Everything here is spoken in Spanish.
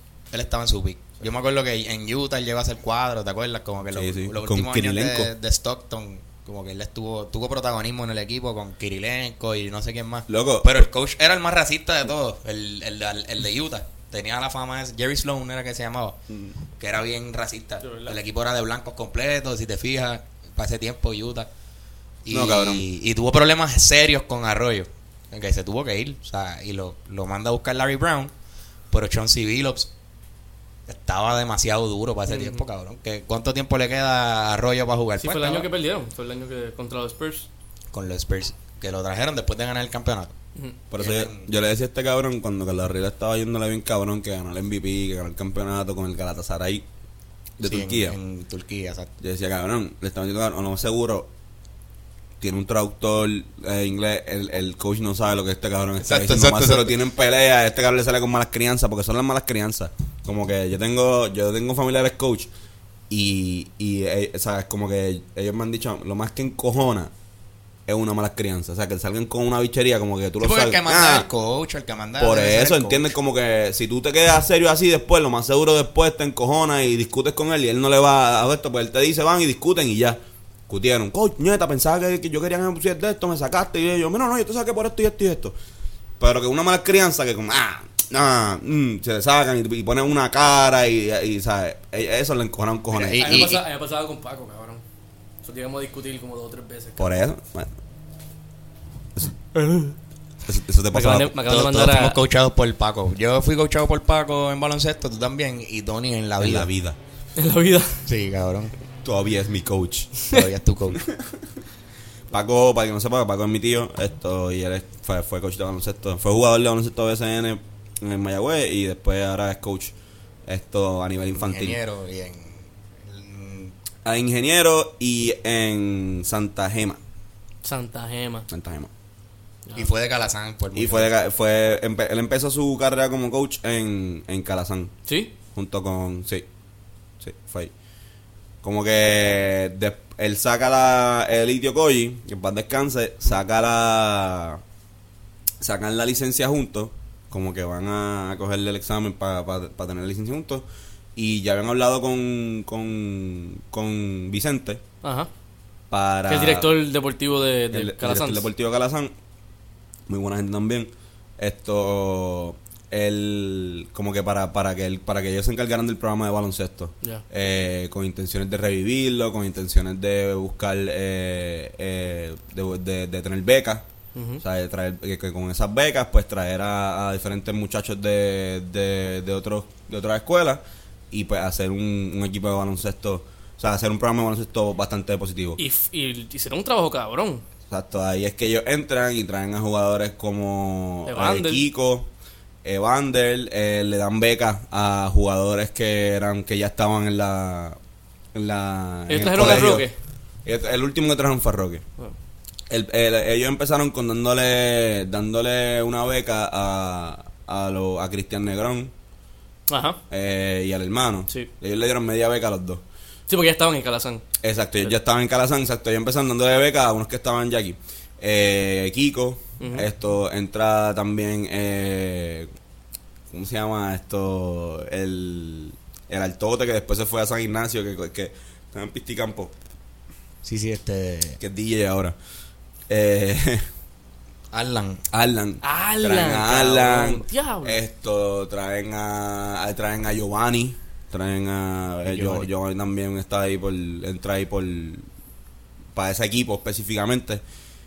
él estaba en su pick. Yo me acuerdo que en Utah él llegó a hacer cuadro, ¿te acuerdas? Como que los, Sí, sí, los con últimos años de, Kirilenko. de Stockton, como que él estuvo tuvo protagonismo en el equipo con Kirilenko y no sé quién más. Loco. Pero el coach era el más racista de todos, el, el, el de Utah. Tenía la fama, de Jerry Sloan era que se llamaba, Mm. que era bien racista. Sí, ¿verdad? El equipo era de blancos completos, si te fijas, para ese tiempo Utah. Y, No, cabrón. y tuvo problemas serios con Arroyo. en Que se tuvo que ir. O sea, y lo, lo manda a buscar Larry Brown. Pero Chauncey Billups estaba demasiado duro para ese Ujú. tiempo, cabrón. ¿Qué, ¿Cuánto tiempo le queda a Arroyo para jugar? Sí, Pues, fue el año que cabrón, perdieron. Fue el año que contra los Spurs. Con los Spurs. Que lo trajeron después de ganar el campeonato. Ujú. Por eso yo, yo le decía a este cabrón cuando Carlos Arroyo estaba yéndole bien cabrón que ganó el MVP, que ganó el campeonato con el Galatasaray de Sí, en- Turquía. En, Turquía, exacto. Yo decía, cabrón, le estaba diciendo, cabrón, no seguro. Tiene un traductor eh, inglés, el, el coach no sabe lo que este cabrón está Exacto, diciendo. exacto, más se lo exacto. tienen pelea, este cabrón le sale con malas crianzas, porque son las malas crianzas. Como que yo tengo, yo tengo familiares coach y, y eh, o sea, es como que ellos me han dicho, lo más que encojona es una mala crianza. O sea, que salgan con una bichería, como que tú Sí, lo porque el sabes. que manda Ah, es el coach, el que manda. por debe ser el eso, coach. entiendes como que si tú te quedas serio así después, lo más seguro después te encojonas y discutes con él y él no le va a esto, pues él te dice, van y discuten y ya. Discutieron, coño, neta, pensaba que, que yo quería que me pusieras de esto, me sacaste y yo, no, no, yo te saqué por esto y esto y esto. Pero que una mala crianza que como, ah, ah, mm, se le sacan y, y ponen una cara y, y, ¿sabes? E- Eso le encojonan cojones. Mira, a, mí me y- pasaba, a mí me pasaba con Paco, cabrón. Eso llegamos a discutir como dos o tres veces. Por eso, bueno. Eso, eso te pasa. acaban de- me acaban Todos, de todos mandar a- fuimos coachados por Paco. Yo fui coachado por Paco en baloncesto, tú también, y Tony en la en vida. la vida. En la vida. Sí, cabrón. Todavía es mi coach. Todavía es tu coach. Paco, para que no sepa, Paco es mi tío, esto, y él es- fue, fue coach de baloncesto, fue jugador de baloncesto de BCN en Mayagüez y después ahora es coach esto a nivel infantil. ingeniero y en- en- A ingeniero y en Santa Gema. Santa Gema. Santa Gema. y fue de Calazán por Y mucho fue, de tiempo. ca- fue empe- él empezó su carrera como coach en, en Calazán. ¿Sí? Junto con. Sí. Sí, fue ahí. Como que de- él saca la. El Itio Koji, que en paz descanse, saca la. Sacan la licencia juntos. Como que van a cogerle el examen para tener la licencia juntos. Y ya habían hablado con. Con, con Vicente. Ajá. Para. Que el director deportivo de, de el- el Calasanz. director deportivo de Calazán. Muy buena gente también. Esto. Él. Como que para, para que él, para que ellos se encargaran del programa de baloncesto. Ya. Eh, con intenciones de revivirlo, con intenciones de buscar. eh, eh, de, de- de tener becas. Ujú. O sea, de traer, que, que con esas becas, pues traer a, a diferentes muchachos de, de, de, otros, de otras escuelas y pues hacer un, un equipo de baloncesto. O sea, hacer un programa de baloncesto bastante positivo. Y, f- y hicieron un trabajo cabrón. Exacto, ahí es que ellos entran y traen a jugadores como eh, Evander. Kiko, Evander, eh, le dan becas a jugadores que eran que ya estaban en la en la en Ellos el trajeron a colegio. Roque. Ellos- El, último que trajeron fue a Roque. Bueno, El- el- ellos empezaron con dándole dándole una beca a a, lo- a Cristian Negrón Ajá. eh, y al hermano. Sí. Ellos le dieron media beca a los dos. Sí, porque ya estaban en Calazán. Exacto, yo ya estaba en Calazán, exacto, yo empezando dándole beca a unos que estaban ya aquí. Eh, Kiko, Ujú. esto entra también, eh, ¿cómo se llama esto? El, el Altote que después se fue a San Ignacio, que, que estaba en Pisticampo. Sí, sí, este. que es DJ ahora. Eh, Arlan. Alan. Alan, Traen a cabrón. Alan. Diablo. Esto, traen a, a- traen a Giovanni. Traen a. eh, Gio- Giovanni. Giovanni también está ahí por. Entra ahí por. Para ese equipo específicamente.